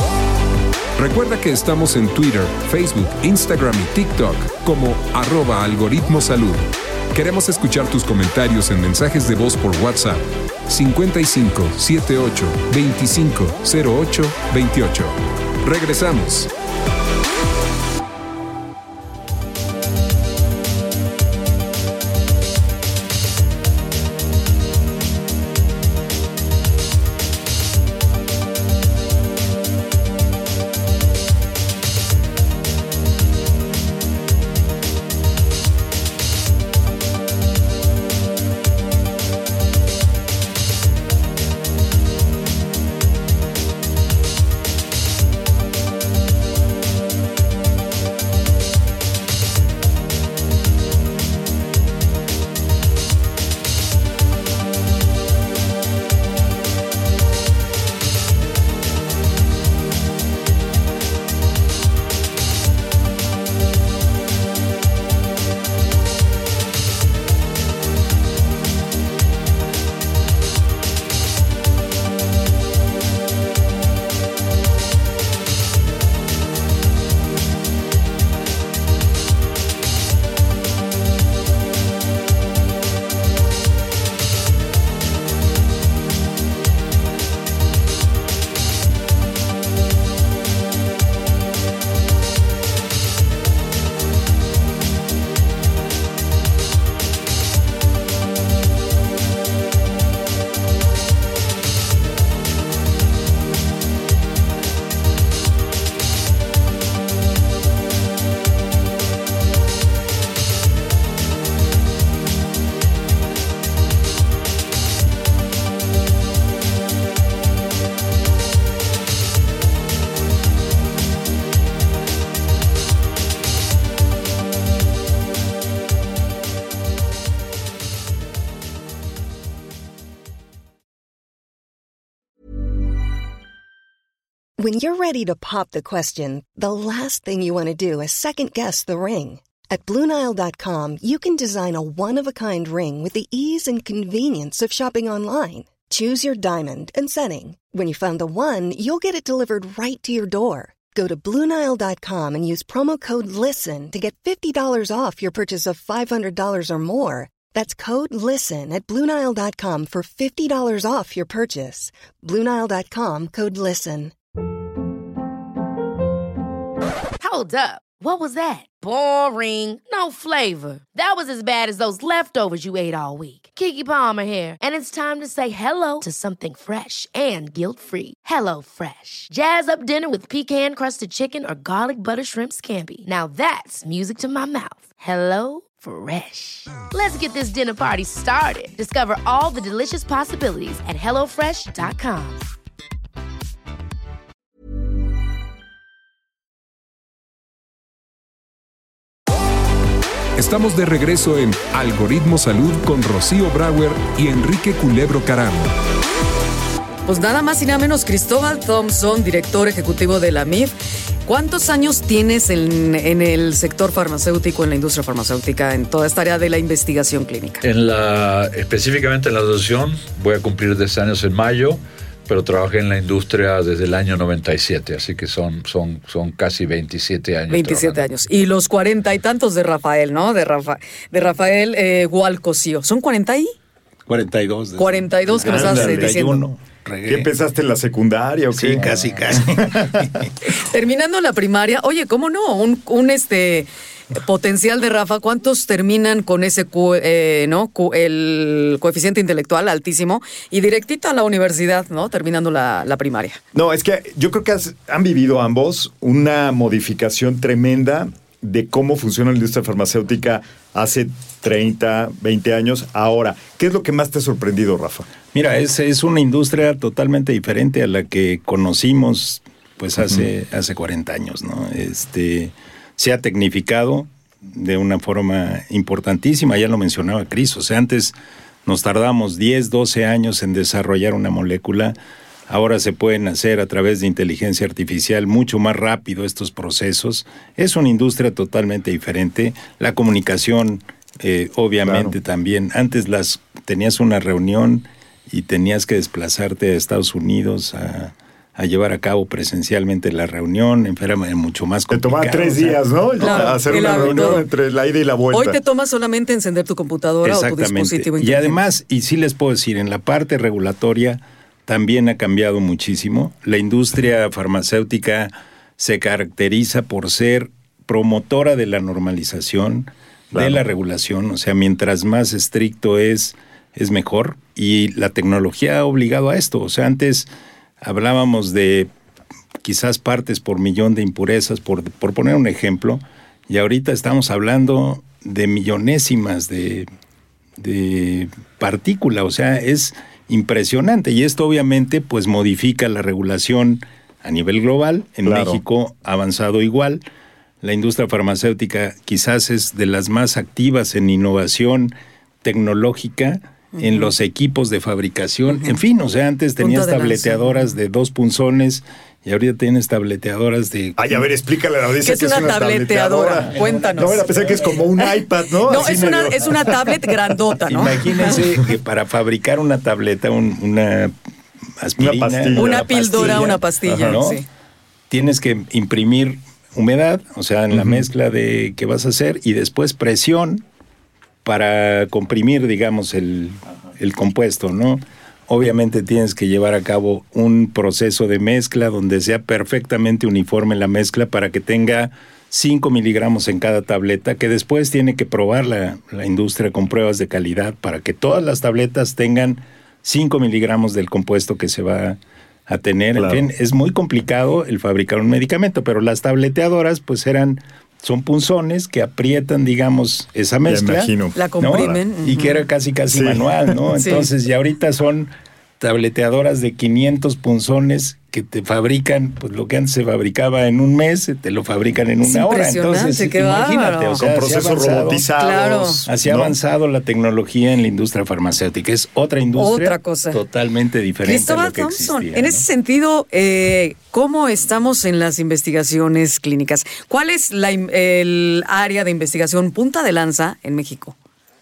Recuerda que estamos en Twitter, Facebook, Instagram y TikTok como arroba algoritmo salud. Queremos escuchar tus comentarios en mensajes de voz por WhatsApp 55 78 25 08 28. Regresamos. When you're ready to pop the question, the last thing you want to do is second guess the ring. At Bluenile.com, you can design a one of a kind ring with the ease and convenience of shopping online. Choose your diamond and setting. When you find the one, you'll get it delivered right to your door. Go to Bluenile.com and use promo code LISTEN to get $50 off your purchase of $500 or more. That's code LISTEN at Bluenile.com for $50 off your purchase. Bluenile.com code LISTEN. Hold up. What was that? Boring. No flavor. That was as bad as those leftovers you ate all week. Kiki Palmer here, and it's time to say hello to something fresh and guilt-free. Hello Fresh. Jazz up dinner with pecan-crusted chicken or garlic butter shrimp scampi. Now that's music to my mouth. Hello Fresh. Let's get this dinner party started. Discover all the delicious possibilities at hellofresh.com. Estamos de regreso en Algoritmo Salud con Rocío Brauer y Enrique Culebro Caram. Pues nada más y nada menos, Cristóbal Thompson, director ejecutivo de la MIF. ¿Cuántos años tienes en, en, el sector farmacéutico, en la industria farmacéutica, en toda esta área de la investigación clínica? En la, específicamente en la asociación, voy a cumplir 10 años en mayo, pero trabajé en la industria desde el año 97, así que son, son, son casi 27 años. 27 trabajando. años. Y los cuarenta y tantos de Rafael, ¿no? De, Rafa, de Rafael eh, Gualcosío. ¿Son 40 y? 42. desde- 42 que nos el diciendo. 31, regué. ¿Qué empezaste en la secundaria o qué? Sí, casi, casi. Terminando la primaria, oye, ¿cómo no? Un, un, este potencial de Rafa, ¿cuántos terminan con ese cu- eh, no Cu- el coeficiente intelectual altísimo y directito a la universidad, ¿no? Terminando la, la primaria. No, es que yo creo que has- han vivido ambos una modificación tremenda de cómo funciona la industria farmacéutica hace 30, 20 años. Ahora, ¿qué es lo que más te ha sorprendido, Rafa? Mira, es, es una industria totalmente diferente a la que conocimos pues hace, hace 40 años, ¿no? Este, se ha tecnificado de una forma importantísima, ya lo mencionaba Cris, o sea, antes nos tardamos 10, 12 años en desarrollar una molécula, ahora se pueden hacer a través de inteligencia artificial mucho más rápido estos procesos, es una industria totalmente diferente, la comunicación eh, obviamente también, antes las tenías una reunión y tenías que desplazarte a Estados Unidos a, a llevar a cabo presencialmente la reunión, era mucho más Te complicado. tomaba tres o sea, días, ¿no? Claro, Hacer una reunión entre la ida y la vuelta. Hoy te toma solamente encender tu computadora o tu dispositivo Y además, y sí les puedo decir, en la parte regulatoria también ha cambiado muchísimo. La industria farmacéutica se caracteriza por ser promotora de la normalización, de la regulación, o sea, mientras más estricto es, es mejor. Y la tecnología ha obligado a esto. O sea, antes hablábamos de quizás partes por millón de impurezas, por, por poner un ejemplo, y ahorita estamos hablando de millonésimas de, de partícula, o sea, es impresionante y esto obviamente pues modifica la regulación a nivel global, en Claro. México avanzado igual, la industria farmacéutica quizás es de las más activas en innovación tecnológica, en los equipos de fabricación, en fin, o sea, antes tenías de tableteadoras de dos punzones y ahorita tienes tableteadoras de... Ay, a ver, explícale a la audiencia ¿Qué es una tableteadora? Cuéntanos. No, era pensar que es como un iPad, ¿no? No, es una, es una tablet grandota, ¿no? Imagínense que para fabricar una tableta, un- una aspirina, pastilla. Una pildora, una pastilla, ¿no? sí. Tienes que imprimir humedad, o sea, en la mezcla de que vas a hacer, y después presión para comprimir, digamos, el, el compuesto, ¿no? Obviamente tienes que llevar a cabo un proceso de mezcla donde sea perfectamente uniforme la mezcla para que tenga 5 miligramos en cada tableta, que después tiene que probar la, la industria con pruebas de calidad para que todas las tabletas tengan 5 miligramos del compuesto que se va a tener. Claro. En fin, es muy complicado el fabricar un medicamento, pero las tableteadoras pues eran, son punzones que aprietan, digamos, esa mezcla. imagino. La ¿no? comprimen. Y que era casi casi Sí. manual, ¿no? Sí. Entonces, y ahorita son tableteadoras de 500 punzones que te fabrican, pues lo que antes se fabricaba en un mes, te lo fabrican en Es una hora. Entonces, qué imagínate, o sea, Con procesos avanzado- robotizados. Así ha ¿no? avanzado la tecnología en la industria farmacéutica. Es otra industria Otra cosa. totalmente diferente a Cristóbal lo que Thompson, existía, en ¿no? ese sentido, eh, ¿cómo estamos en las investigaciones clínicas? ¿Cuál es la el área de investigación punta de lanza en México?